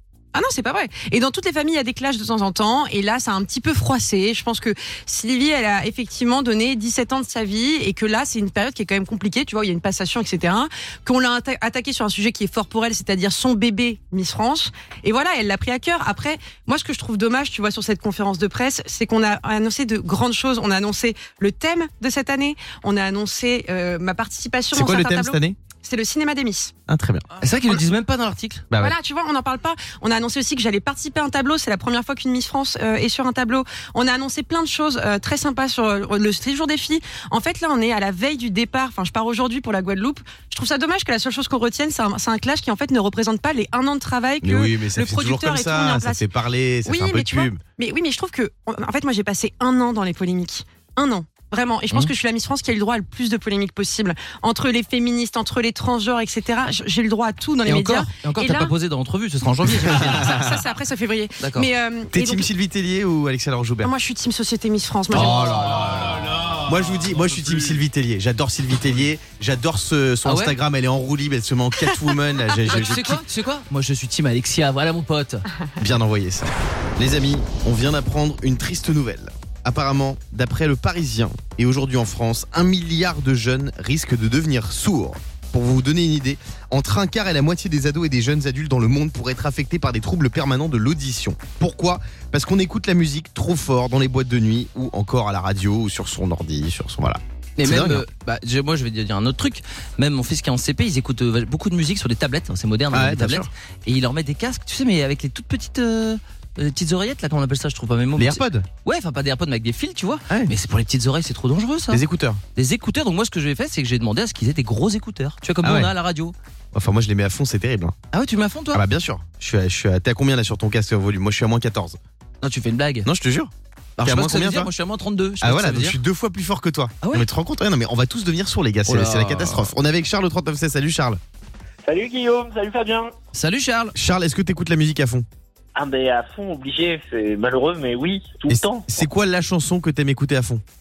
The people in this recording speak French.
Ah non, c'est pas vrai. Et dans toutes les familles, il y a des clashs de temps en temps. Et là, ça a un petit peu froissé. Je pense que Sylvie, elle a effectivement donné 17 ans de sa vie. Et que là, c'est une période qui est quand même compliquée. Tu vois, il y a une passation, etc. Qu'on l'a atta- attaqué sur un sujet qui est fort pour elle, c'est-à-dire son bébé, Miss France. Et voilà, elle l'a pris à cœur. Après, moi, ce que je trouve dommage, tu vois, sur cette conférence de presse, c'est qu'on a annoncé de grandes choses. On a annoncé le thème de cette année. On a annoncé euh, ma participation C'est dans quoi le certains thème cette tableaux. année C'est le cinéma des Miss. Ah, très bien. C'est vrai qu'ils le disent même pas dans l'article. Bah ouais. Voilà, tu vois, on n'en parle pas. On a annoncé aussi que j'allais participer à un tableau. C'est la première fois qu'une Miss France euh, est sur un tableau. On a annoncé plein de choses euh, très sympas sur euh, le séjour des filles. En fait, là, on est à la veille du départ. Enfin, je pars aujourd'hui pour la Guadeloupe. Je trouve ça dommage que la seule chose qu'on retienne, c'est un, c'est un clash qui, en fait, ne représente pas les un an de travail que. Mais oui, mais ça le fait toujours producteur comme est tout mis en ça, ça place. fait parler, ça Oui, fait un peu mais de tu vois, pub. Mais oui, mais je trouve que. En fait, moi, j'ai passé un an dans les polémiques. Un an. Vraiment. Et je pense que je suis la Miss France qui a eu le droit à le plus de polémiques possible. Entre les féministes, entre les transgenres, etc. J- J'ai le droit à tout dans les Et médias. encore, et encore, Et t'as là- Ah, pas posé dans l'entrevue, ce sera en janvier. j'imagine. ça, ça, c'est après, ça février. D'accord. Mais. euh, T'es et donc- team Sylvie Tellier ou Alexia Laroche-Joubert Ah, Moi, je suis Team Société Miss France. Moi, Oh j'aime- là là là là. Moi je vous dis, moi je suis team Sylvie Tellier. J'adore Sylvie Tellier. J'adore ce- son Ah ouais Instagram. Elle est en roue libre. Elle se met en Catwoman. là. J'ai- Bah, j'ai- tu sais j'ai quoi Tu sais quoi Moi, je suis Team Alexia. Voilà mon pote. bien envoyé ça. Les amis, on vient d'apprendre une triste nouvelle. Apparemment, d'après le Parisien et aujourd'hui en France, un milliard de jeunes risquent de devenir sourds. Pour vous donner une idée, entre un quart et la moitié des ados et des jeunes adultes dans le monde pourraient être affectés par des troubles permanents de l'audition. Pourquoi Parce qu'on écoute la musique trop fort dans les boîtes de nuit ou encore à la radio ou sur son ordi, sur son voilà. Et C'est même, dingue, hein. euh, bah, je- moi, je vais te dire un autre truc. Même mon fils qui est en CP, ils écoutent euh, beaucoup de musique sur des tablettes. hein, C'est moderne, Ah hein, ouais, les bien tablettes. sûr. Et ils leur mettent des casques, tu sais, mais avec les toutes petites. euh, euh, petites oreillettes là, comment on appelle ça, je trouve pas mes mots. Les mais c'est- AirPods, Ouais, enfin pas des AirPods mais avec des fils, tu vois. Ouais. Mais c'est pour les petites oreilles, c'est trop dangereux ça. les écouteurs. Des écouteurs, donc moi ce que j'ai fait, c'est que j'ai demandé à ce qu'ils aient des gros écouteurs. Tu vois, comme Ah nous, ouais. on a à la radio. Enfin, moi, je les mets à fond, c'est terrible. hein. Ah ouais, tu me la fonds toi Ah bah, bien sûr. Je suis à, je suis à- t'es à combien là sur ton casque au volume Moi, je suis à moins 14. Non, tu fais une blague. Non, je te jure. Alors, t'es je à sais pas moins ce que ça veut combien, dire, toi moi je suis à moins 32. Je sais Ah pas voilà, ce que donc ça veut je suis dire. deux fois plus fort que toi. Ah ouais Non, mais tu te rends compte Ouais, Non, mais on va tous devenir sourds, les gars. C'est Oh là. c'est la catastrophe. On est avec Charles, le 39C. Salut, Charles. Salut Guillaume, salut Fabien. Salut Charles Charles, est-ce que t'écoutes la musique à fond Ah ben à fond obligé, c'est malheureux mais oui, tout Et le c'est- temps. C'est quoi la chanson que t'aimes écouter à fond